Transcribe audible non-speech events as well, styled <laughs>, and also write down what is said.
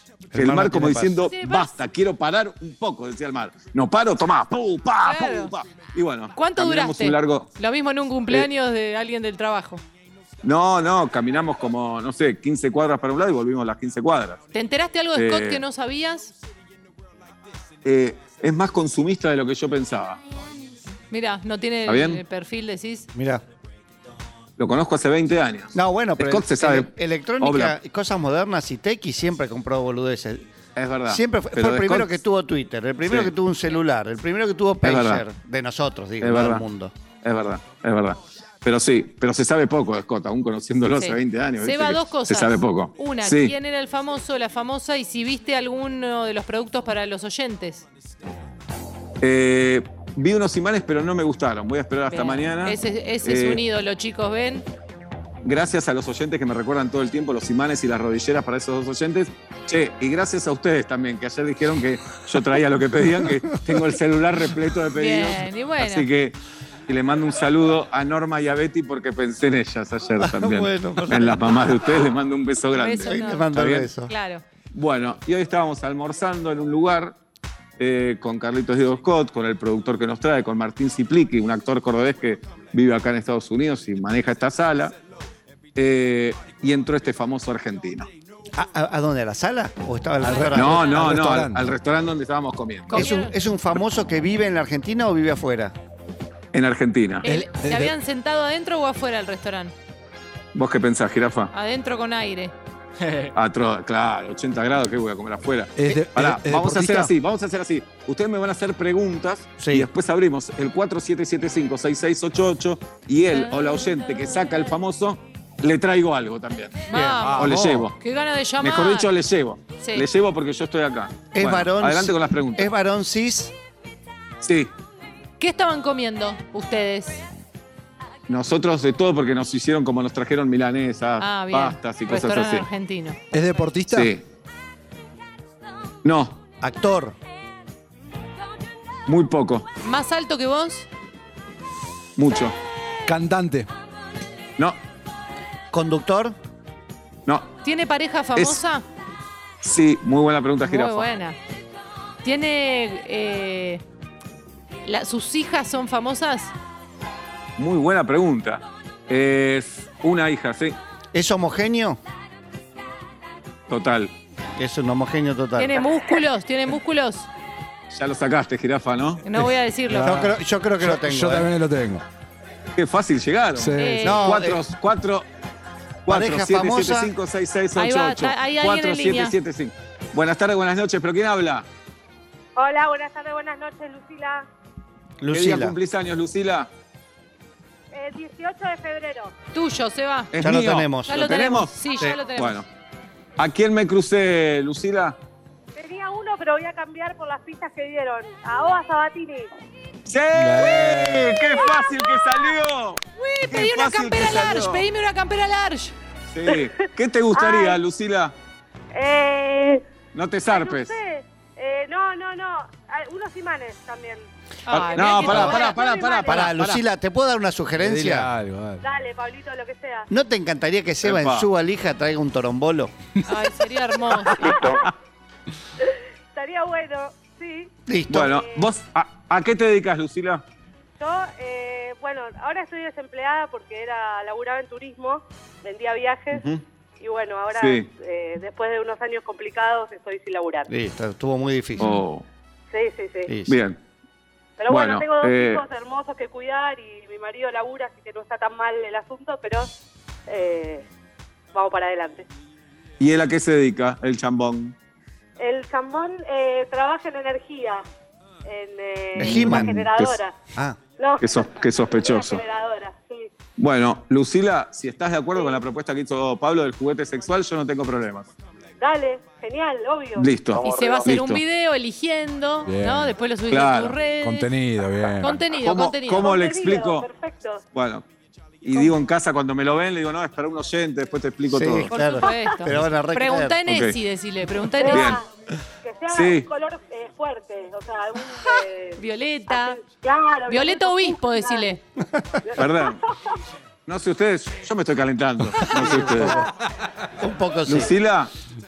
El mar, no como tiene paz. diciendo, Tiene paz. basta, quiero parar un poco, decía el mar. No paro, tomá, pu, pa, pu, Claro. pa. Y bueno, ¿Cuánto caminamos duraste? un largo... eh, Lo mismo en un cumpleaños de alguien del trabajo. No, no, caminamos como, no sé, 15 cuadras para un lado y volvimos las 15 cuadras. ¿Te enteraste algo de Scott Eh, que no sabías? Eh, es más consumista de lo que yo pensaba. Mira, no tiene ¿Está bien? el perfil, decís. Mirá. Lo conozco hace 20 años. No, bueno, pero Scott se el- sabe. el- electrónica, obra. y cosas modernas y tequi siempre compró boludeces. Es verdad. Siempre fue, Pero fue el de primero Scott- que tuvo Twitter, el primero Sí. que tuvo un celular, el primero que tuvo pager verdad. de nosotros, digo, Es no del verdad. mundo. Es verdad, es verdad. Pero sí, pero se sabe poco de Scott, aún conociéndolo Sí. hace 20 años. Se ¿viste? va Que dos cosas. Se sabe poco. Una, Sí. quién era el famoso, la famosa, y si viste alguno de los productos para los oyentes. Eh, vi unos imanes, pero no me gustaron. Voy a esperar hasta Bien. mañana. Ese, ese es Eh, un ídolo, chicos, ¿ven? Gracias a los oyentes que me recuerdan todo el tiempo los imanes y las rodilleras para esos dos oyentes. Che, y gracias a ustedes también, que ayer dijeron que yo traía lo que pedían, que tengo el celular repleto de pedidos. Bien, y bueno. Así que y le mando un saludo a Norma y a Betty porque pensé en ellas ayer también. <laughs> Bueno, perfecto. en las mamás de ustedes les mando un beso grande. Beso Ahí te enorme. mando el ¿Está bien? beso. Claro. Bueno, y hoy estábamos almorzando en un lugar eh, con Carlitos Diego Scott, con el productor que nos trae, con Martín Cipliqui, un actor cordobés que vive acá en Estados Unidos y maneja esta sala. Eh, y entró este famoso argentino. ¿A, a- a dónde? ¿A la sala? ¿O estaba en el restaurante? No, no, no, Al al, restaurante. al restaurante donde estábamos comiendo. Com- ¿Es un, es un famoso que vive en la Argentina o vive afuera? En Argentina. El- El- Eh, ¿Se el- habían sentado adentro o afuera del restaurante? ¿Vos qué pensás, jirafa? Adentro con aire. Atroz, Ah, claro, 80 grados, ¿qué voy a comer afuera? Es de- Pará, es- eh, es vamos a hacer deportista. así, vamos a hacer así. Ustedes me van a hacer preguntas Sí. y después abrimos el 4775-6688 y él o la oyente que saca el famoso, le traigo algo también. Vamos. O le llevo. Qué ganas de llamar. Mejor dicho, le llevo. Sí. Le llevo porque yo estoy acá. ¿Es Bueno, varón? Adelante con las preguntas. ¿Es varón cis? Sí, ¿Qué estaban comiendo ustedes? nosotros de todo porque nos hicieron como nos trajeron milanesas, Ah, bien. pastas y cosas Restaurante así. argentino. ¿Es deportista? Sí. No, Actor. muy poco, ¿Más alto que vos? mucho. Cantante. No, Conductor. no. ¿Tiene pareja famosa? Sí, muy buena pregunta, Muy Jirafa. buena. ¿Tiene. eh, la- ¿Sus hijas son famosas? Muy buena pregunta. Es una hija, sí, ¿Es homogéneo? total. Es un homogéneo total. ¿Tiene músculos? ¿Tiene músculos? Ya lo sacaste, jirafa, ¿no? No voy a decirlo. Yo creo, yo creo que lo tengo. Yo ¿eh? también lo tengo. Qué fácil llegaron. Sí, Eh, sí. No, cuatro, eh, cuatro, cuatro, pareja siete, famosa. siete, cinco, seis, seis, Ahí ocho, va, ocho. está- hay alguien Cuatro, en siete, línea. siete, cinco. Buenas tardes, buenas noches, pero ¿quién habla? Hola, buenas tardes, buenas noches, Lucila. ¿Qué día Lucila. cumplís años, Lucila? Eh, 18 de febrero. Tuyo, se va. Es Ya lo mío. tenemos. Ya ¿Lo, lo tenemos. tenemos? Sí, ya lo tenemos. Bueno. ¿A quién me crucé, Lucila? Tenía uno, pero voy a cambiar por las pistas que dieron. A Oa Sabatini. ¡Sí! ¡Qué fácil que salió! Uy, Qué pedí una fácil que campera large, salió. pedime una campera large. Sí. ¿Qué te gustaría, Lucila? Eh, No te ay, zarpes. No, sé. Eh, no, no, no. Ah, Unos imanes también. Ah, Ay, mirá no, que pará, todo- para- pará, pará, pará, Pará, pará. Lucila, ¿te puedo dar una Dile sugerencia? algo, dale. Dale, Pablito, lo que sea. ¿No te encantaría que Seba Epa. en su valija traiga un torombolo? Ay, sería hermoso. Estaría bueno, sí. Listo. Bueno, vos, a, a qué te dedicas, Lucila? Yo, eh, bueno, ahora estoy desempleada porque era laburaba en turismo, vendía viajes. Y bueno, ahora, Sí. eh, después de unos años complicados, estoy sin laburar. Sí, Listo, estuvo muy difícil. Oh, sí, sí. Listo. bien. Pero bueno, Bueno, tengo dos eh, hijos hermosos que cuidar y mi marido labura, así que no está tan mal el asunto, pero eh, vamos para adelante. ¿Y él a qué se dedica, el chambón? El chambón eh, trabaja en energía, en eh, De una He-Man, generadora. Ah, No, Qué, sos- qué sospechoso. Una generadora, sí. Bueno, Lucila, si estás de acuerdo con la propuesta que hizo Pablo del juguete sexual, yo no tengo problemas. Dale, genial, obvio. Listo. Y se va a hacer un Listo. video eligiendo, Bien. ¿no? Después lo subís a Claro. tus redes. Contenido, bien. Contenido, ¿Cómo- contenido. cómo le Contenido, explico? Perfecto. Bueno, y digo en casa cuando me lo ven, le digo, no, espera un oyente, después te explico Sí. todo. Por Claro. supuesto. Pero van a recreer. Preguntá en Ok. Esi, decile. Preguntá en Pero, Esi. Bien. ah, Que sea Sí. un color eh, fuerte, o sea, <laughs> algún... eh, Violeta. así, claro, Violeta Obispo, Obispo, decile. <laughs> Perdón. No sé ustedes, yo me estoy calentando. No sé ustedes. un poco sí. Lucila,